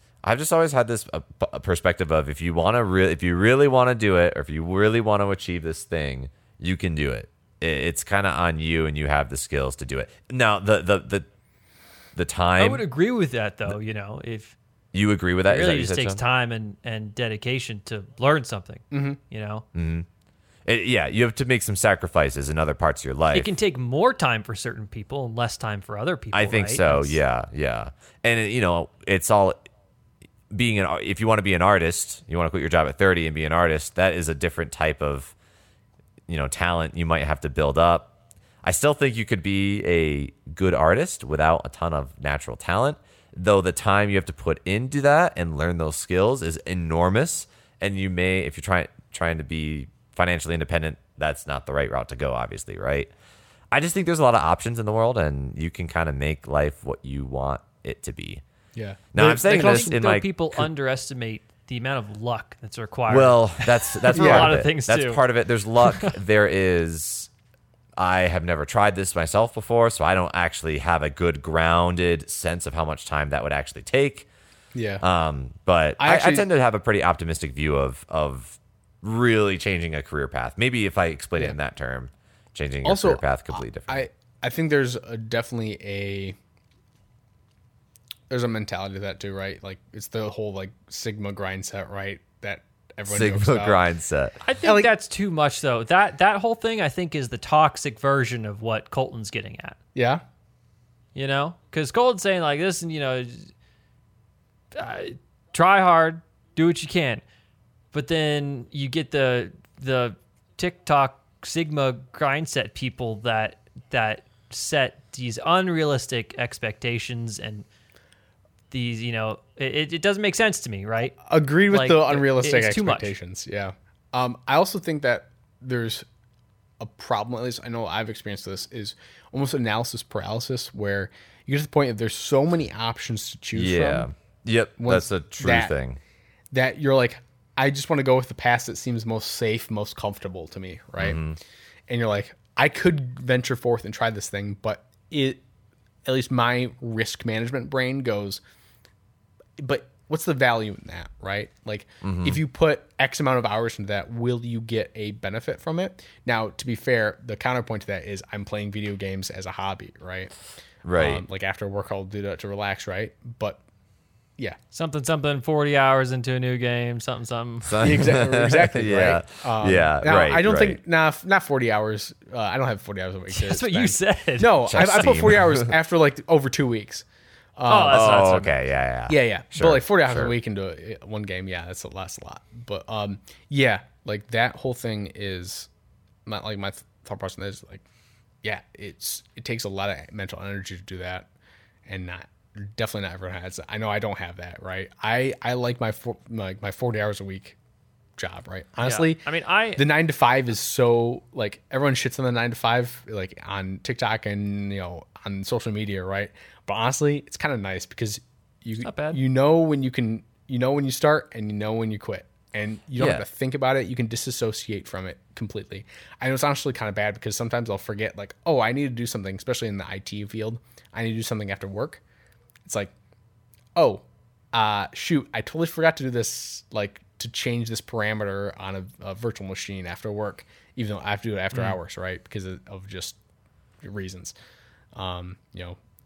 I've just always had this uh, p- perspective of if you want to re- if you really want to do it or if you really want to achieve this thing, you can do it. I- It's kind of on you and you have the skills to do it. Now, the the the the I time would agree with that, though, you know, if you agree with that? it Is that really you just said, takes Sean? time and, and dedication to learn something, you know? Mm-hmm. It- yeah, you have to make some sacrifices in other parts of your life. It can take more time for certain people and less time for other people. I think right? so. It's- Yeah, yeah. And you know, it's all being an. If you want to be an artist, you want to quit your job at thirty and be an artist. That is a different type of, you know, talent you might have to build up. I still think you could be a good artist without a ton of natural talent, though the time you have to put into that and learn those skills is enormous. And you may, if you're trying trying to be financially independent, that's not the right route to go. Obviously, right? I just think there's a lot of options in the world, and you can kind of make life what you want it to be. Yeah. Now I'm saying I this think, in though, my people underestimate the amount of luck that's required. well, that's that's For a part lot of of it. things, that's too. part of it. There's luck. there is. I have never tried this myself before, so I don't actually have a good grounded sense of how much time that would actually take. Yeah. Um, but I I, I actually- tend to have a pretty optimistic view of of really changing a career path. Maybe if I explain it in that term, changing Also, your career path completely different. I I think there's a, definitely a there's a mentality to that too, right? Like it's the whole like Sigma grind set, right? That everyone jokes Sigma about. grind set. I think like- that's too much, though. That that whole thing, I think, is the toxic version of what Colton's getting at. Yeah. You know, because Colton's saying like this, and you know, j- uh, try hard, do what you can, but then you get the the TikTok Sigma grind set people that that set these unrealistic expectations and these you know it, it- it doesn't make sense to me right Agreed with Like, the it- unrealistic it's too much. expectations. Yeah. Um I also think that there's a problem, at least I know I've experienced this, is almost analysis paralysis where you get to the point that there's so many options to choose Yeah. from Yep. Once That's a true that- thing. that you're like, I just want to go with the path that seems most safe, most comfortable to me, right? Mm-hmm. And you're like, I could venture forth and try this thing, but it, at least my risk management brain goes, but what's the value in that, right? Like, Mm-hmm. if you put X amount of hours into that, will you get a benefit from it? Now, to be fair, the counterpoint to that is I'm playing video games as a hobby, right? Right. Um, like after work, I'll do that to relax, right? But yeah, something something 40 hours into a new game something something exactly, exactly yeah. right. Um, yeah. now, right. I don't right. think nah, f- not forty hours. Uh, I don't have forty hours a week. to that's what you spend. said No, I, Just I put seem. forty hours after like over two weeks. oh that's not Oh, so okay. Yeah. Yeah. Yeah, yeah. Sure, but like forty hours sure. a week into a- one game, yeah, that's a, that's a lot. But um, yeah, like that whole thing is my like my thought process is like, yeah, it's it takes a lot of mental energy to do that, and not definitely not everyone has. that. I know I don't have that, right? I I like my four, my, my forty hours a week job, right? Honestly, I mean, I- the nine to five is so like everyone shits on the nine to five like on TikTok and you know on social media, right? But honestly, it's kind of nice because you not bad. you know when you can you know when you start and you know when you quit and you don't Yeah. have to think about it. You can disassociate from it completely. I know it's honestly kind of bad because sometimes I'll forget like oh I need to do something, especially in the IT field. I need to do something after work. It's like oh uh, shoot i totally forgot to do this like to change this parameter on a, a virtual machine after work even though i have to do it Mm. after hours right because of, of just reasons um you know